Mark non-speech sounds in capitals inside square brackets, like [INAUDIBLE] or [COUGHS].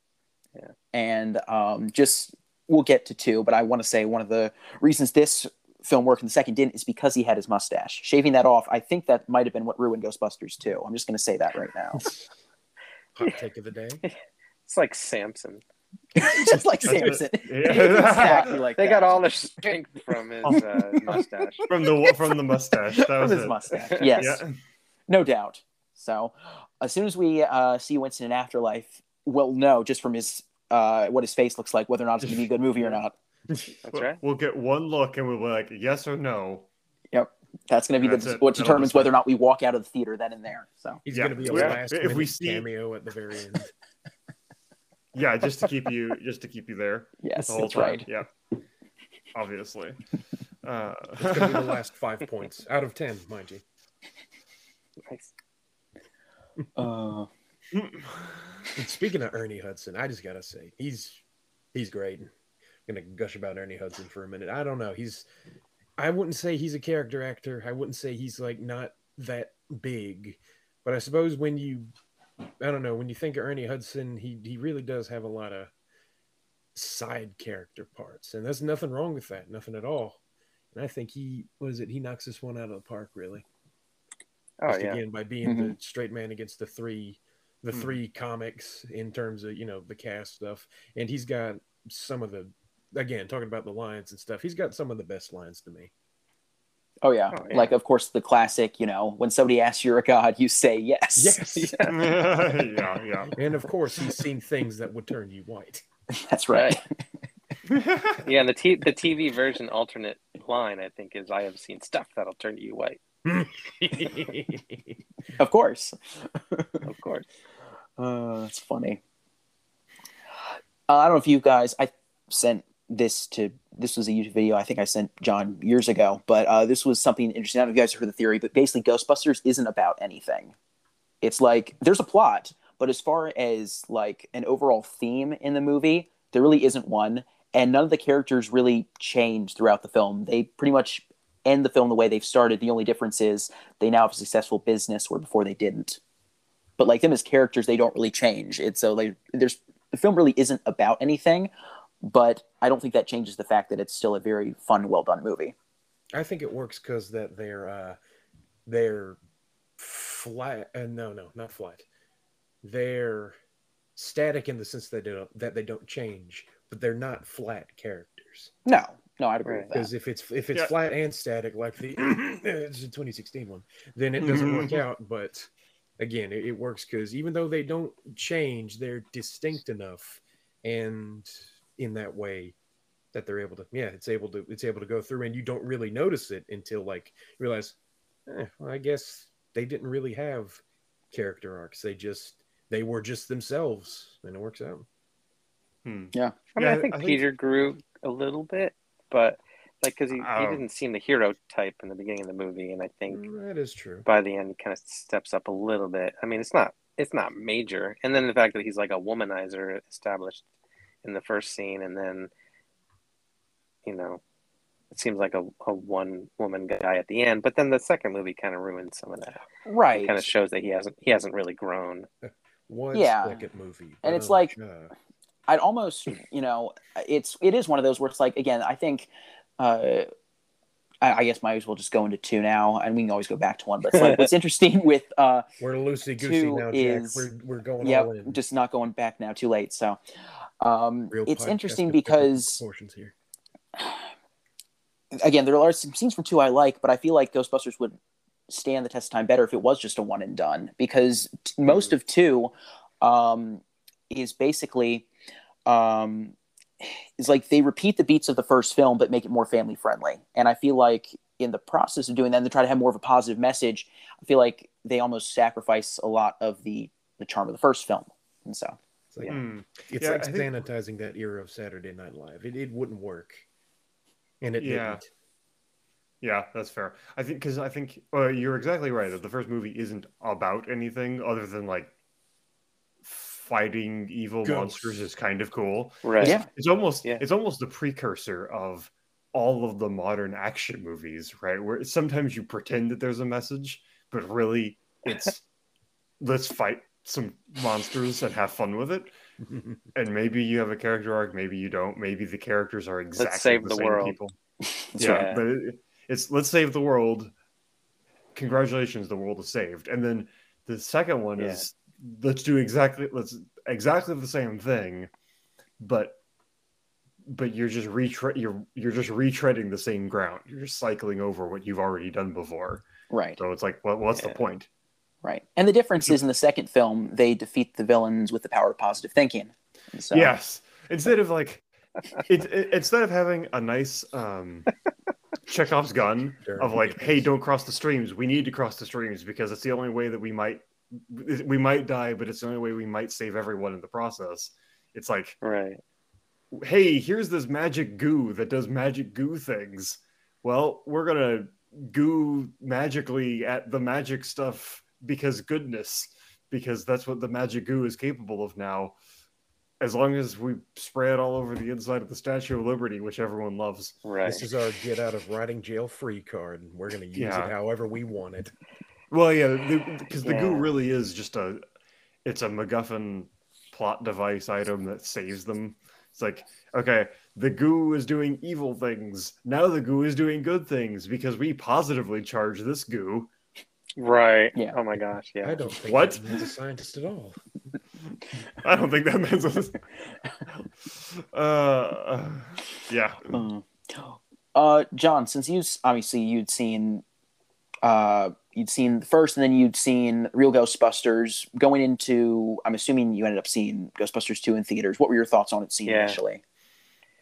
Yeah. And um, just we'll get to two, but I want to say one of the reasons this film worked and the second didn't is because he had his mustache. Shaving that off, I think that might have been what ruined Ghostbusters too. I'm just going to say that right now. [LAUGHS] Hot take of the day. [LAUGHS] it's like Samson. [LAUGHS] just like Samson. Yeah. exactly like They that. got all their strength from his uh, mustache. from the from the mustache. That from was his it. mustache. Yes. Yeah. No doubt. So, as soon as we uh, see Winston in Afterlife, we'll know just from his uh, what his face looks like whether or not it's going to be a good movie or [LAUGHS] not. That's We'll- right. We'll get one look and we'll be like, yes or no. Yep. That's going to be the, it. what That'll determines whether or not we walk out of the theater then and there. So, He's Yeah. gonna be a Yeah. last If we see- cameo at the very end. [LAUGHS] [LAUGHS] Yeah, just to keep you just to keep you there yes, the that's time. right. Yeah. Obviously. Uh, It's gonna be the last five points out of ten, mind you. Nice. Uh, And Mm. speaking of Ernie Hudson, I just gotta say he's he's great. I'm gonna gush about Ernie Hudson for a minute. I don't know. He's I wouldn't say he's a character actor. I wouldn't say he's like not that big. But I suppose when you I don't know, when you think of Ernie Hudson, he he really does have a lot of side character parts. And there's nothing wrong with that, nothing at all. And I think he was it, he knocks this one out of the park really. Oh Just yeah. again by being mm-hmm. the straight man against the three the Mhm. three comics in terms of you know the cast stuff and he's got some of the again talking about the lines and stuff he's got some of the best lines to me Oh yeah. Oh, yeah. Like of course the classic, you know, when somebody asks you're a god, you say yes. Yes. [LAUGHS] [LAUGHS] yeah, yeah. And of course, he's seen things that would turn you white. [LAUGHS] That's right. Yeah, and the t- the TV version alternate line I think is I have seen stuff that'll turn you white. [LAUGHS] Of course. Of course. [LAUGHS] Uh, that's funny. Uh, I don't know if you guys. I sent this to. This was a YouTube video. I think I sent John years ago, but uh, this was something interesting. I don't know if you guys heard the theory, but basically, Ghostbusters isn't about anything. It's like there's a plot, but as far as like an overall theme in the movie, there really isn't one, and none of the characters really change throughout the film. They pretty much end the film the way they've started. The only difference is they now have a successful business where before they didn't but like them as characters they don't really change it's so like there's the film really isn't about anything but i don't think that changes the fact that it's still a very fun well done movie I think it works because that they're uh, they're flat. Uh, no, no, not flat. They're static in the sense that they don't that they don't change, but they're not flat characters. no no i'd agree Right. with that Because if it's if it's Yeah. flat and static like the [CLEARS THROAT] [COUGHS] it's a 2016 one, then it doesn't work out. But again, it, it works because even though they don't change, they're distinct enough, and in that way that they're able to yeah it's able to it's able to go through and you don't really notice it until like you realize eh, well, i guess they didn't really have character arcs they just they were just themselves and it works out Hmm. yeah I mean, Yeah, I think I think- Peter grew a little bit, but like because he, he Oh. didn't seem the hero type in the beginning of the movie, and I think that is true by the end he kind of steps up a little bit. I mean, it's not it's not major, and then the fact that he's like a womanizer established in the first scene, and then you know it seems like a, a one woman guy at the end, but then the second movie kind of ruins some of that. right It kind of shows that he hasn't he hasn't really grown. [LAUGHS] one Yeah. second movie And it's like- uh, i'd almost you know it's it is one of those where it's like again i think uh I I guess might as well just go into two now, and we can always go back to one. But it's like what's [LAUGHS] interesting with uh, we're loosey goosey two now jack is- we're, we're going all yeah, in just not going back now, too late. So, um, Real it's interesting because proportions here again, there are some scenes from two I like, but I feel like Ghostbusters would stand the test of time better if it was just a one and done because t- most of two um, is basically um, is like they repeat the beats of the first film but make it more family friendly, and I feel like in the process of doing that, and they try to have more of a positive message. I feel like they almost sacrifice a lot of the the charm of the first film, and so it's like, Hmm. it's Yeah, like I think- sanitizing that era of saturday night live it, it wouldn't work and it Yeah. didn't Yeah, that's fair. I think because I think uh, you're exactly right that the first movie isn't about anything other than like fighting evil Ghosts. monsters is kind of cool. Right. Yeah. It's almost Yeah. it's almost the precursor of all of the modern action movies, right? Where sometimes you pretend that there's a message, but really it's [LAUGHS] let's fight some monsters and have fun with it. [LAUGHS] And maybe you have a character arc, maybe you don't. Maybe the characters are exactly save the, the same world. people. [LAUGHS] That's yeah, right. but it, it's let's save the world. Congratulations, the world is saved. And then the second one Yeah. is let's do exactly let's exactly the same thing, but but you're just retread you're you're just retreading the same ground. You're just cycling over what you've already done before. right. So it's like, what what's the point? Right. And the difference is in the second film, they defeat the villains with the power of positive thinking. So, Yes. Instead of like, it, it- instead of having a nice um, [LAUGHS] Chekhov's gun of like, hey, don't cross the streams. We need to cross the streams because it's the only way that we might we might die, but it's the only way we might save everyone in the process. It's like, Right. hey, here's this magic goo that does magic goo things. Well, we're gonna goo magically at the magic stuff because goodness, because that's what the magic goo is capable of now. As long as we spray it all over the inside of the Statue of Liberty, which everyone loves. Right. This is our get out of riding jail free card, and we're going to use Yeah. it however we want it. Well, yeah, because the, goo Yeah. really is just a, it's a MacGuffin plot device item that saves them. It's like, okay, the goo is doing evil things. Now the goo is doing good things because we positively charge this goo. Right. Yeah. Oh my gosh. Yeah. I don't think What? that man's a scientist at all. [LAUGHS] I don't think that means. [LAUGHS] uh, yeah. Uh, Uh, John, since you obviously you'd seen, uh, you'd seen the first, and then you'd seen Real Ghostbusters. Going into, I'm assuming you ended up seeing Ghostbusters two in theaters. What were your thoughts on it seeing Yeah. initially?